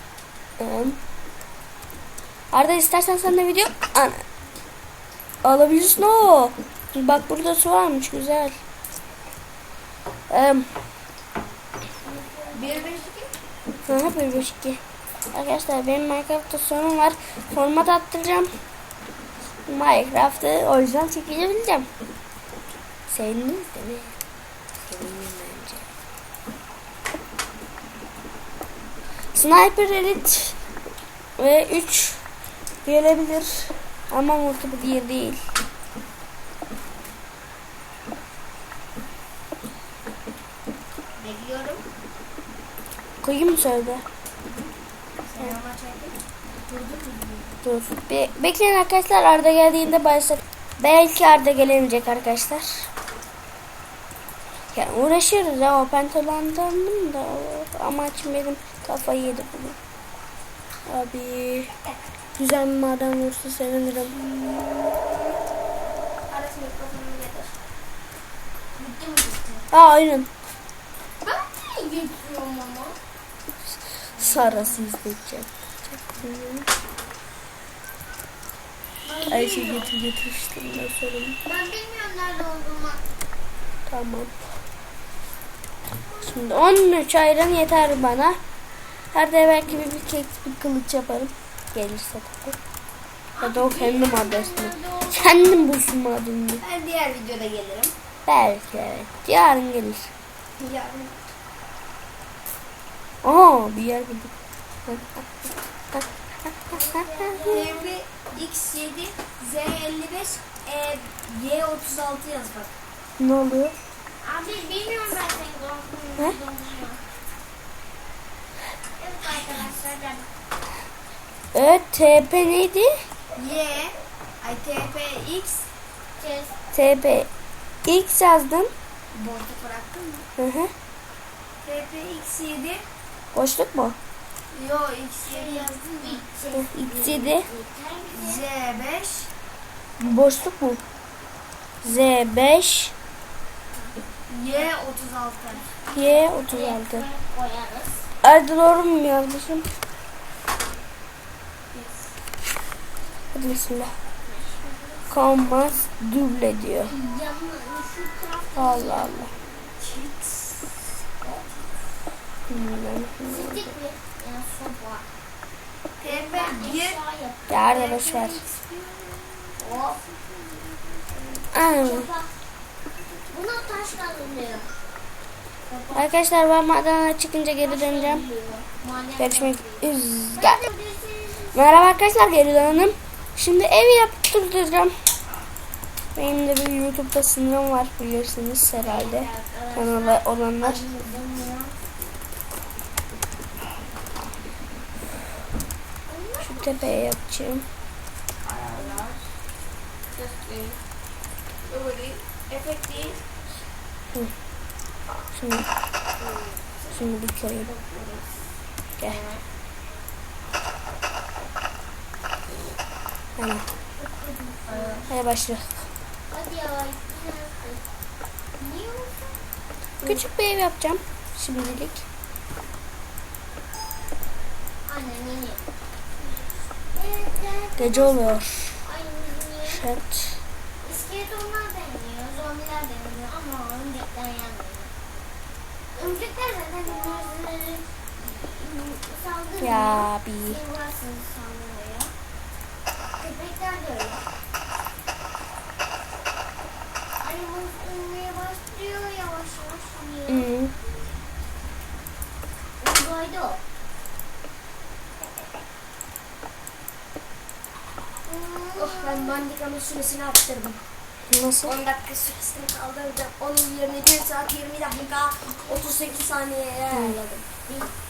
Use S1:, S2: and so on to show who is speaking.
S1: Ee, Arda istersen sen de video Ana. alabilirsin o. Bak burada su varmış güzel.
S2: Beş
S1: bir beş iki. Arkadaşlar benim Minecraft'ta sorun var. Format attıracağım. Minecraft'ı o yüzden çekebileceğim. Sevindiniz değil mi? Sevindim bence. Sniper Elite ve 3 gelebilir. Ama multiple bir değil.
S2: Bekliyorum.
S1: Koyayım mı
S2: açayım.
S1: Dur. Be- bekleyin arkadaşlar Arda geldiğinde başlar. Belki Arda gelemeyecek arkadaşlar. Ya uğraşıyoruz ya o pentalandandım da o amaç benim kafayı yedi bunu. Abi güzel bir maden vursa sevinirim. Aa aynen.
S3: Ben niye getiriyorum ama?
S1: Sarası izleyeceğim. Her şey getir getir işte bundan sonra.
S3: Ben bilmiyorum nerede olduğumu.
S1: Tamam. Şimdi 13 ayran yeter bana. Her de belki bir, bir kek bir kılıç yaparım. Gelirse tabii. Ya da o kendim adresini. Kendim bulsun madenini.
S2: Ben diğer videoda gelirim.
S1: Belki evet. Yarın gelir.
S2: Yarın.
S1: Aa bir yer bulduk.
S2: TB X7 Z55 e, Y36 yaz bak.
S1: ne oluyor?
S3: Abi bilmiyorum ben senin doğum. Evet arkadaşlar ben
S1: Evet TP neydi?
S2: Y ay TP X.
S1: TP X yazdım.
S2: boşluk bıraktın mı?
S1: Hı hı.
S2: TP X7
S1: Boşluk mu?
S2: Yo X7 yazdın mı?
S1: X7
S2: Z5
S1: boşluk mu? Z5
S2: Y36
S1: Y36.
S3: koyarız.
S1: Arda doğru mu yazmışım? Hadi bismillah. Kommas duble diyor. Allah Allah. Hmm,
S3: dik mi? Yani soba.
S2: TP 1
S3: Aşağı yap.
S1: Ya Arda boş ver. Arkadaşlar ben madene çıkınca geri döneceğim. Görüşmek üzere. Merhaba arkadaşlar geri döndüm. Şimdi ev yaptıracağım. Benim de bir YouTube'da sınırım var bilirsiniz herhalde. Kanalı olanlar. Şu tepeye yapacağım.
S2: değil
S1: Şimdi, şimdi bir koyayım. Gel. Hadi.
S3: Hadi oldu?
S1: Küçük bir ev yapacağım şimdilik.
S3: Anne niye?
S1: Gece oluyor. Şart.
S3: İskeletonlar deniliyor, zombiler deniliyor ama örümcekler yanmıyor. Örümcekler zaten günlerdir saldırmıyor.
S1: Ya bir.
S3: Siz varsınız saldırmaya. Köpekler de öyle. Ayımız ölmeye başlıyor yavaş yavaş.
S1: Hı.
S3: Uzaydı o.
S2: Oh ben bandikamın süresini arttırdım
S1: Nasıl?
S2: 10 dakika süresini kaldırdım Onun 21 saat 20 dakika 38 saniyeye ayarladım